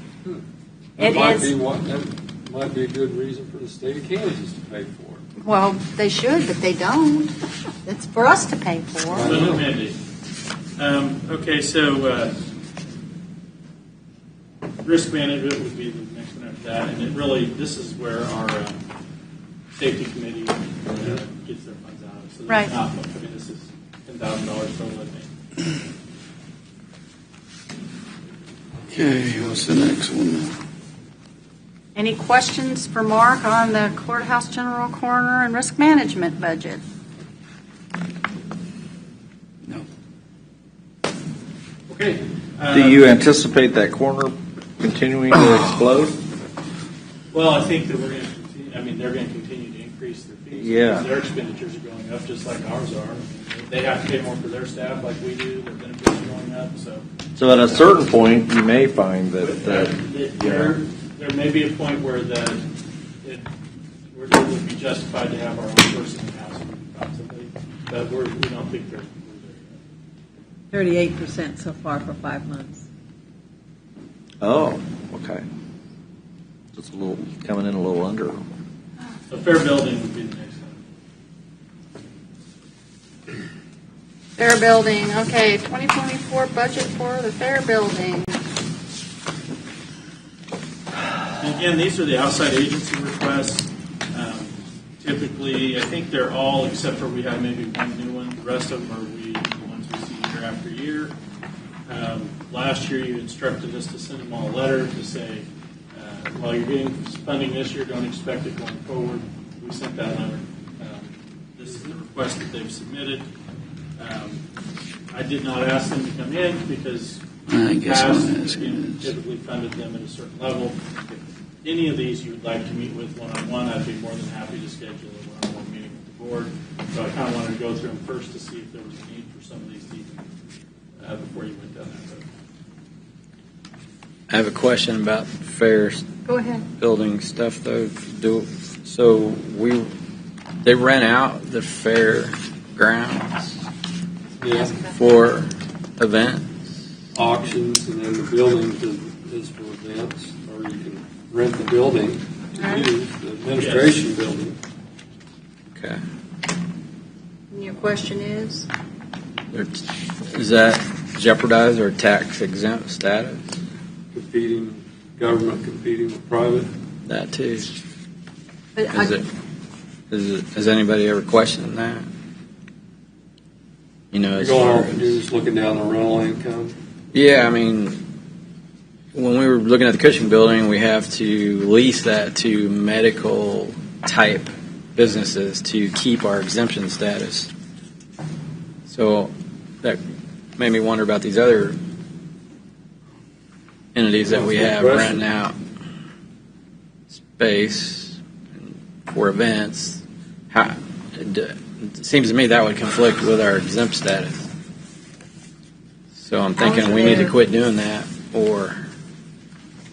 That It Hmm. might is- be one- That might be a good reason for the state of Kansas to pay for it. Well, they should, but they don't. It's for us to pay for. Little Mindy. Um, okay, so, uh, risk management would be the next one after that, and it really, this is where our, uh, safety committee, uh, gets their funds out of. So this Right. is not much. I mean, this is ten thousand dollars for a living. Okay, what's the next one? Any questions for Mark on the courthouse general coroner and risk management budget? No. Okay. uh, Do you anticipate that corner continuing to explode? Well, I think that we're going to continue, I mean, they're going to continue to increase their fees. Yeah. because Their expenditures are going up, just like ours are. They have to pay more for their staff like we do, their benefits are going up, so. So at a certain point, you may find that, that That There, there may be a point where the, it, where it would be justified to have our own person in-house possibly, but we're, we don't think there's. Thirty-eight percent so far for five months. oh, okay. Just a little, coming in a little under. So fair building would be the next one. Fair building, okay, 2024 budget for the fair building. And Again, these are the outside agency requests. Um, Typically, I think they're all, except for we have maybe one new one. The rest of them are we, the ones we see year after year. Um, Last year, you instructed us to send them all a letter to say, uh, while you're getting funding this year, don't expect it going forward. We sent that letter. Um, This is the request that they've submitted. Um, I did not ask them to come in because I in the guess I'm past, asking you this. typically funded them at a certain level. If Any of these you would like to meet with one-on-one, I'd be more than happy to schedule a one-on-one meeting with the board. So I kind of wanted to go through them first to see if there was a need for some of these to even, uh, before you went down that road. I have a question about fair Go ahead. building stuff though. Do, so we, they rent out the fair grounds Yeah, for event? auctions and then the building is- is for events, or you can rent the building, Uh-huh. to use the administration building. Okay. And your question is? They're- Is that jeopardize or tax exempt status? competing, government competing with private. That too. But I- Is it, is it, has anybody ever questioned that? You know, You're as far going off as. and you're just looking down the rental income. Yeah, I mean, when we were looking at the Cushing building, we have to lease that to medical type businesses to keep our exemption status. So that made me wonder about these other entities that we That's a good have question. renting out space for events. How, it, d- it seems to me that would conflict with our exempt status. So I'm thinking we need to quit doing that or.